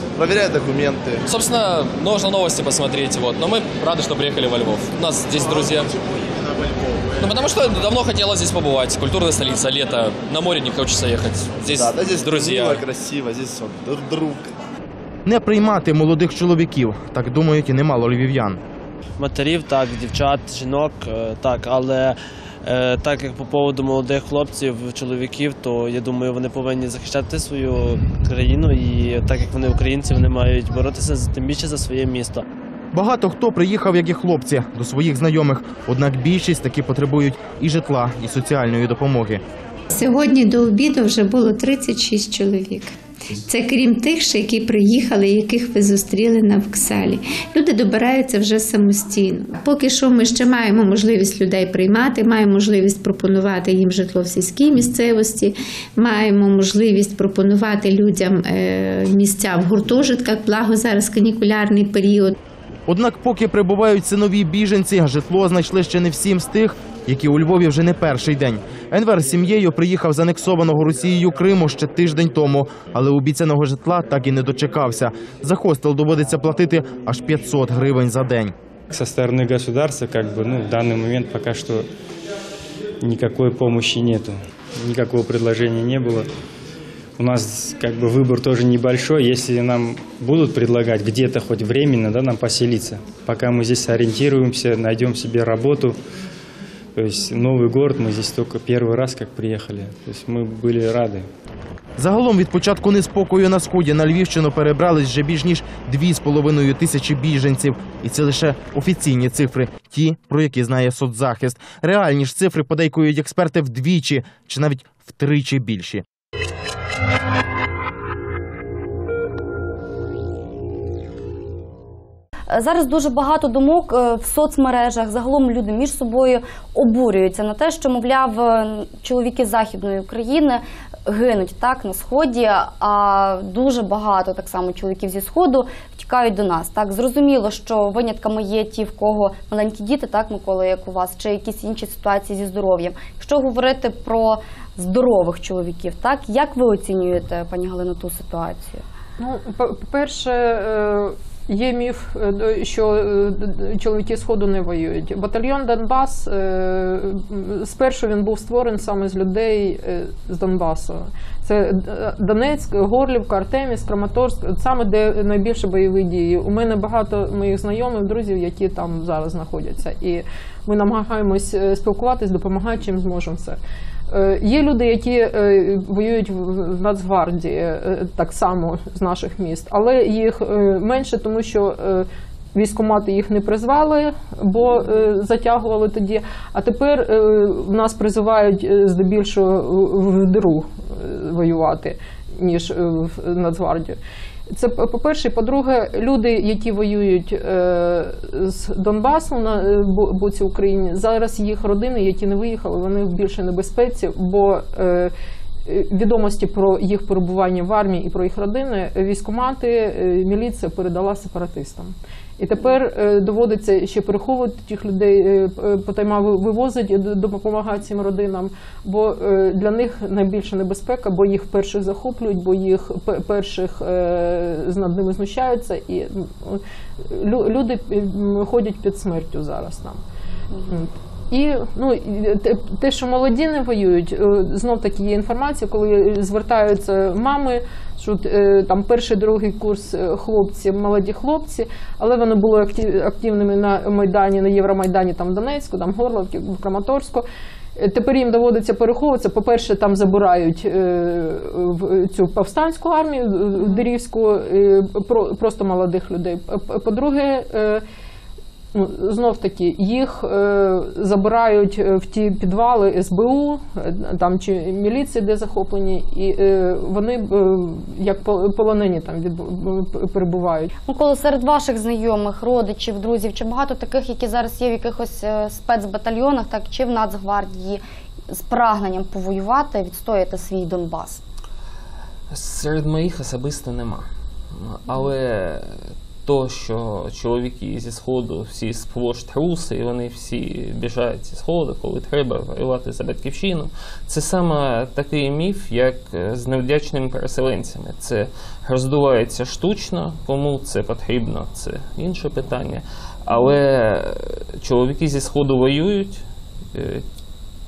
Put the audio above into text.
проверяют документы. Собственно, нужно новости посмотреть, вот. Но мы рады, что приехали во Львов. У нас здесь друзья. Ну, потому что давно хотела здесь побывать. Культурная столица, лето. На море не хочется ехать. Здесь, да, да, здесь друзья. Мило, красиво, здесь вот друг. Не приймати молодих чоловіків, так думають і немало львів'ян. Матерів, так, дівчат, жінок, е, так, але е, так як по поводу молодих хлопців, чоловіків, то я думаю, вони повинні захищати свою країну і так як вони українці, вони мають боротися з- тим більше за своє місто. Багато хто приїхав, як і хлопці, до своїх знайомих. Однак більшість таки потребують і житла, і соціальної допомоги. Сьогодні до обіду вже було 36 чоловік. Це крім тих, ще які приїхали, яких ви зустріли на вокзалі. Люди добираються вже самостійно. Поки що ми ще маємо можливість людей приймати, маємо можливість пропонувати їм житло в сільській місцевості, маємо можливість пропонувати людям е, місця в гуртожитках, благо зараз канікулярний період. Однак, поки прибувають синові біженці, житло знайшли ще не всім з тих, які у Львові вже не перший день. Енвер з сім'єю приїхав з анексованого Росією Криму ще тиждень тому, але обіцяного житла так і не дочекався. За хостел доводиться платити аж 500 гривень за день. Со сторони государства, как бы, ну, в даний момент пока що ніякої допомоги нету, ніякого предложения не було. У нас как бы выбор тоже небольшой. Если нам будут предлагать где-то хоть временно да, нам поселиться, пока мы здесь ориентируемся, найдем себе работу, то есть новый город мы здесь только первый раз как приехали. То есть мы были рады. Загалом від початку неспокою на сході на Львівщину перебрались вже більш ніж 2,5 тисячі біженців, і це лише офіційні цифри, ті, про які знає соцзахист. Реальні ж цифри подейкують експерти вдвічі чи навіть втричі більші. Зараз дуже багато думок е, в соцмережах. Загалом люди між собою обурюються на те, що мовляв е, чоловіки західної України гинуть так на сході. А дуже багато так само чоловіків зі сходу втікають до нас. Так зрозуміло, що винятками є ті, в кого маленькі діти, так Микола, як у вас, чи якісь інші ситуації зі здоров'ям. Якщо говорити про здорових чоловіків, так як ви оцінюєте, пані Галино, ту ситуацію? Ну, по- по-перше, е, Є міф, е, що е, чоловіки Сходу не воюють. Батальйон Донбас е, спершу він був створений саме з людей з Донбасу. Це Донецьк, Горлівка, Артеміс, Краматорськ, саме де найбільше бойові дії. У мене багато моїх знайомих, друзів, які там зараз знаходяться. І ми намагаємось спілкуватись, допомагати чим зможемо все. Е, Є люди, які е, воюють в Нацгвардії е, так само з наших міст, але їх менше, тому що військомати їх не призвали, бо затягували тоді. А тепер в нас призивають здебільшого в ДРУ воювати, ніж е, в Нацгвардію. Це по- по-перше, по-друге, люди, які воюють е, з Донбасу на е, боці України, зараз їх родини, які не виїхали, вони в більшій небезпеці, бо відомості про їх перебування в армії і про їх родини військомати, міліція передала сепаратистам. І тепер е, доводиться ще переховувати тих людей, е, потайма вивозить, е, допомагати цим родинам, бо е, для них найбільша небезпека, бо їх перших захоплюють, бо їх перших е, над ними знущаються, і люди ходять під смертю зараз там. І ну те, що молоді не воюють, е, знов таки є інформація, коли звертаються мами, що е, там перший, другий курс е, хлопці, молоді хлопці, але вони були активними на майдані, на Євромайдані, там в Донецьку, там Горловці, в Краматорську. Е, Тепер їм доводиться переховуватися. По-перше, там забирають в цю повстанську армію е, Дерівську, просто молодих людей. По-друге, е, ну, знов таки їх е, забирають е, в ті підвали СБУ, е, там чи міліції, де захоплені, і е, вони е, як полонені там відбу- перебувають. Микола, серед ваших знайомих, родичів, друзів, чи багато таких, які зараз є в якихось е, спецбатальйонах, так чи в Нацгвардії з прагненням повоювати, відстояти свій Донбас? Серед моїх особисто нема. Але то, що чоловіки зі сходу всі сплош труси, і вони всі біжають зі сходу, коли треба воювати за батьківщину, це саме такий міф, як е, з невдячними переселенцями. Це роздувається штучно, кому це потрібно, це інше питання. Але чоловіки зі сходу воюють, е,